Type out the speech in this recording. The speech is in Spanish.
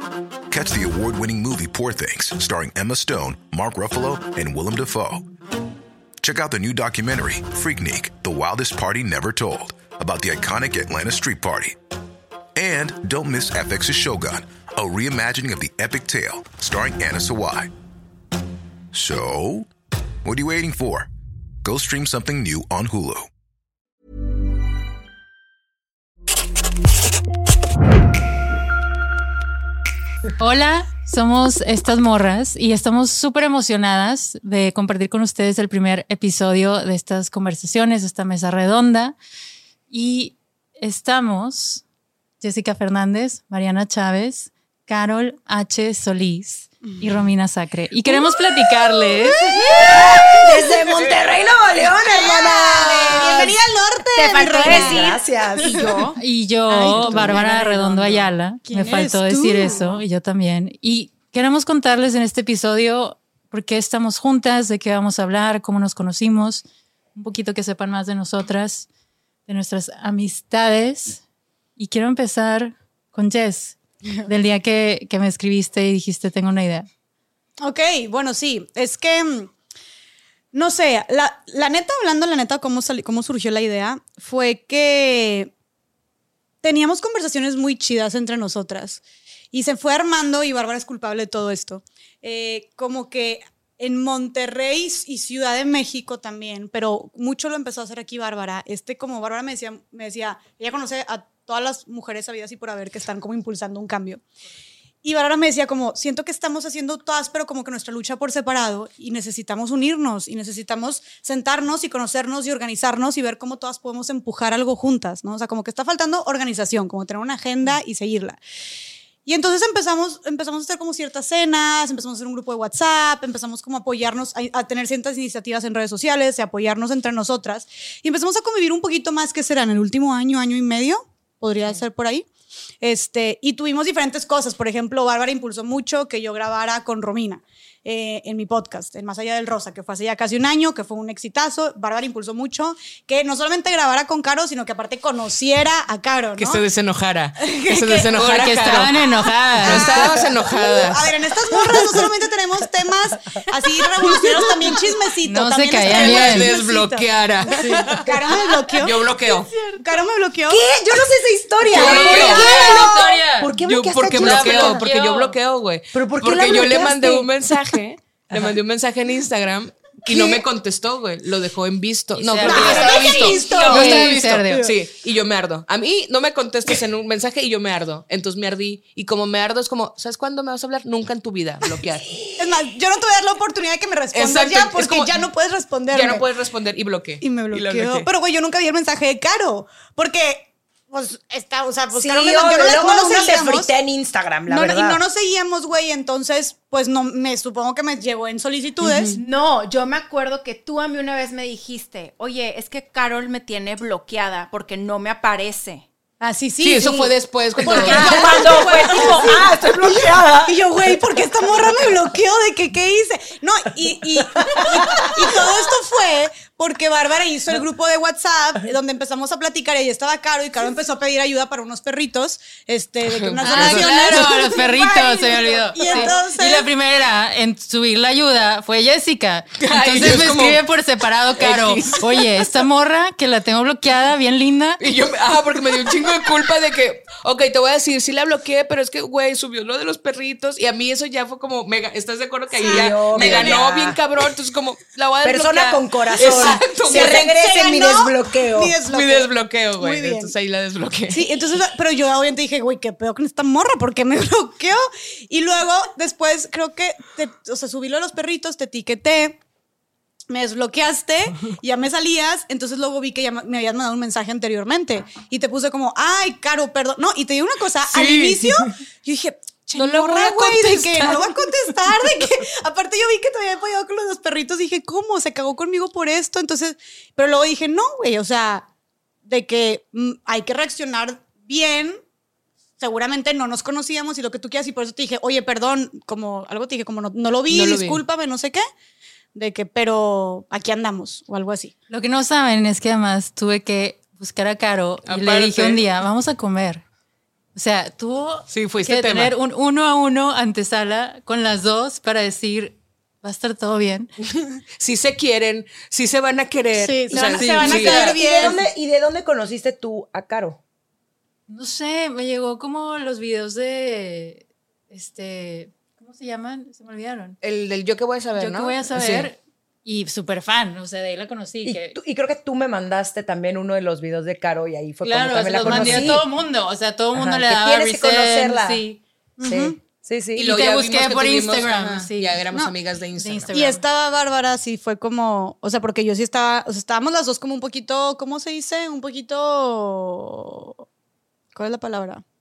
Catch the award winning movie Poor Things, starring Emma Stone, Mark Ruffalo, and Willem Dafoe. Check out the new documentary, Freaknik The Wildest Party Never Told, about the iconic Atlanta Street Party. And don't miss FX's Shogun, a reimagining of the epic tale, starring Anna Sawai. So, what are you waiting for? Go stream something new on Hulu. Hola, somos estas morras y estamos súper emocionadas de compartir con ustedes el primer episodio de estas conversaciones, esta mesa redonda. Y estamos Jessica Fernández, Mariana Chávez, Carol H. Solís y Romina Sacre. Y queremos platicarles. Desde Monterrey, Nuevo León, hermana. Bienvenida al norte. Te faltó decir. Gracias. Y yo. Y yo, Ay, Bárbara Redondo Redondo. Ayala. ¿Quién Me faltó decir eso y yo también. Y queremos contarles en este episodio por qué estamos juntas, de qué vamos a hablar, cómo nos conocimos, un poquito que sepan más de nosotras, de nuestras amistades. Y quiero empezar con Jess, del día que, que me escribiste y dijiste, tengo una idea. Ok, bueno, sí. Es que, mm, no sé, la, la neta, hablando la neta, cómo, cómo surgió la idea, fue que teníamos conversaciones muy chidas entre nosotras. Y se fue armando, y Bárbara es culpable de todo esto. eh, como que en Monterrey y Ciudad de México también, pero mucho lo empezó a hacer aquí Bárbara. Este, como Bárbara me decía, me decía, ella conoce a todas las mujeres sabidas y por haber que están como impulsando un cambio. Y Bárbara me decía como, siento que estamos haciendo todas, pero como que nuestra lucha por separado y necesitamos unirnos y necesitamos sentarnos y conocernos y organizarnos y ver cómo todas podemos empujar algo juntas, ¿no? O sea, como que está faltando organización, como tener una agenda y seguirla. Y entonces empezamos, empezamos a hacer como ciertas cenas, empezamos a hacer un grupo de WhatsApp, empezamos como a apoyarnos, a, tener ciertas iniciativas en redes sociales, a apoyarnos entre nosotras. Y empezamos a convivir un poquito más, que será en el último año, año y medio, podría ser por ahí. Este, y tuvimos diferentes cosas. Por ejemplo, Bárbara impulsó mucho que yo grabara con Romina eh, en mi podcast, en Más Allá del Rosa, que fue hace ya casi un año, que fue un exitazo. Bárbara impulsó mucho que no solamente grabara con Caro, sino que aparte conociera a Caro. ¿no? Que se desenojara. Que se desenojara. Porque estaban No enojadas. estábamos enojadas. A ver, en estas morras no solamente tenemos temas así revolucionarios, también chismecito. No se también tenemos me bien. chismecito. desbloqueara. Caro me bloqueó. Yo bloqueo. Caro me bloqueó. ¿Qué? Yo no sé esa historia. Yo ¿Por bloqueo. qué? ¿Por qué Yo porque bloqueo, porque yo bloqueo, güey. ¿Pero por qué Porque la yo le mandé un mensaje, le mandé un mensaje en Instagram y no me contestó, güey. Lo dejó en visto. No, se creo que ardió. ya estaba visto. listo. No Sí, estaba visto. Sí, y yo me ardo. A mí no me contestes en un mensaje y yo me ardo. Entonces me ardí. Y como me ardo es como, ¿sabes cuándo me vas a hablar? Nunca en tu vida. Bloquear. Es más, yo no te voy a dar la oportunidad de que me respondas Exacto, ya porque como- ya no puedes responder. ya no puedes responder y bloqueé. Y me bloqueó. bloqueé. Pero, güey, yo nunca vi el mensaje de Caro. Porque, pues, está, o sea, pues, Sí, yo no, la- luego no nos seguíamos. en Instagram, la No, verdad. y no nos seguíamos, güey, entonces, pues, no, me supongo que me llegó en solicitudes. No, yo me acuerdo que tú a mí una vez me dijiste, oye, es que Carol me tiene bloqueada porque no me aparece. Ah, sí, sí. Sí, eso fue después. Cuando, Cuando fue tipo, ah, estoy bloqueada. Y yo, güey, ¿por qué esta morra me bloqueó? ¿De que qué hice? No, y, y, y- y todo esto fue porque Bárbara hizo el grupo de WhatsApp donde empezamos a platicar y ahí estaba Caro y Caro empezó a pedir ayuda para unos perritos, este, de que unas Ah, claro, los perritos, se me olvidó. Y Sí. entonces- Y la primera en subir la ayuda fue Jessica. Entonces me escribe por separado, Caro. Oye, esta morra que la tengo bloqueada, bien linda. Y yo, ajá, porque me dio un chingo de culpa de que, ok, te voy a decir, sí la bloqueé, pero es que, güey, subió lo de los perritos y a mí eso ya fue como, mega, ¿estás de acuerdo que ahí Sí, ya me ganó bien cabrón? Entonces, como, la voy a Persona con corazón. Exacto, Se regrese mi desbloqueo. mi Mi desbloqueo. desbloqueo, güey. Muy bien. Entonces ahí la desbloqueé. Sí, entonces, pero yo obviamente dije, güey, qué pedo con esta morra, porque me bloqueó. Y luego, después, creo que, te- o sea, subí lo de los perritos, te etiqueté, me desbloqueaste, ya me salías, entonces luego vi que ya me habías mandado un mensaje anteriormente y te puse como, ay, Caro, perdón. No, y te digo una cosa, al inicio, yo dije, No le voy morra, a güey, de que no va a contestar, de que aparte yo vi que te había apoyado con los dos perritos, dije, ¿cómo? Se cagó conmigo por esto, entonces, pero luego dije, no, güey, o sea, de que mm, hay que reaccionar bien. Seguramente no nos conocíamos y lo que tú quieras, y por eso te dije, oye, perdón, como algo te dije, como no, no lo vi, No lo vi. discúlpame, no sé qué, de que, pero aquí andamos o algo así. Lo que no saben es que además tuve que buscar a Caro y le Aparte. dije un día, vamos a comer. O sea, tuvo Sí, fuiste que tema. tener un uno a uno antesala con las dos para decir, va a estar todo bien. Si se quieren, si se van a querer. Sí, O se sea, van se van a sí. quedar ¿Y de, dónde, ¿Y de dónde conociste tú a Caro? No sé, me llegó como los videos de, este, ¿cómo se llaman? Se me olvidaron. El del yo que voy a saber, Yo ¿no? que voy a Sí. saber. Y súper fan, o sea, de ahí la conocí. Y, que- tú- y creo que tú me mandaste también uno de los videos de Caro y ahí fue claro, cuando también se la los mandé conocí. a todo mundo. O sea, todo el mundo Ajá, le que daba tienes que conocerla. Sí. Sí, sí, sí. Y luego te ya busqué por tuvimos- Instagram, ajá, sí. Ya éramos No, amigas de Instagram. Instagram. Y esta Bárbara sí fue como, o sea, porque yo sí estaba, o sea, estábamos las dos como un poquito, ¿cómo se dice? Un poquito, ¿cuál es la palabra?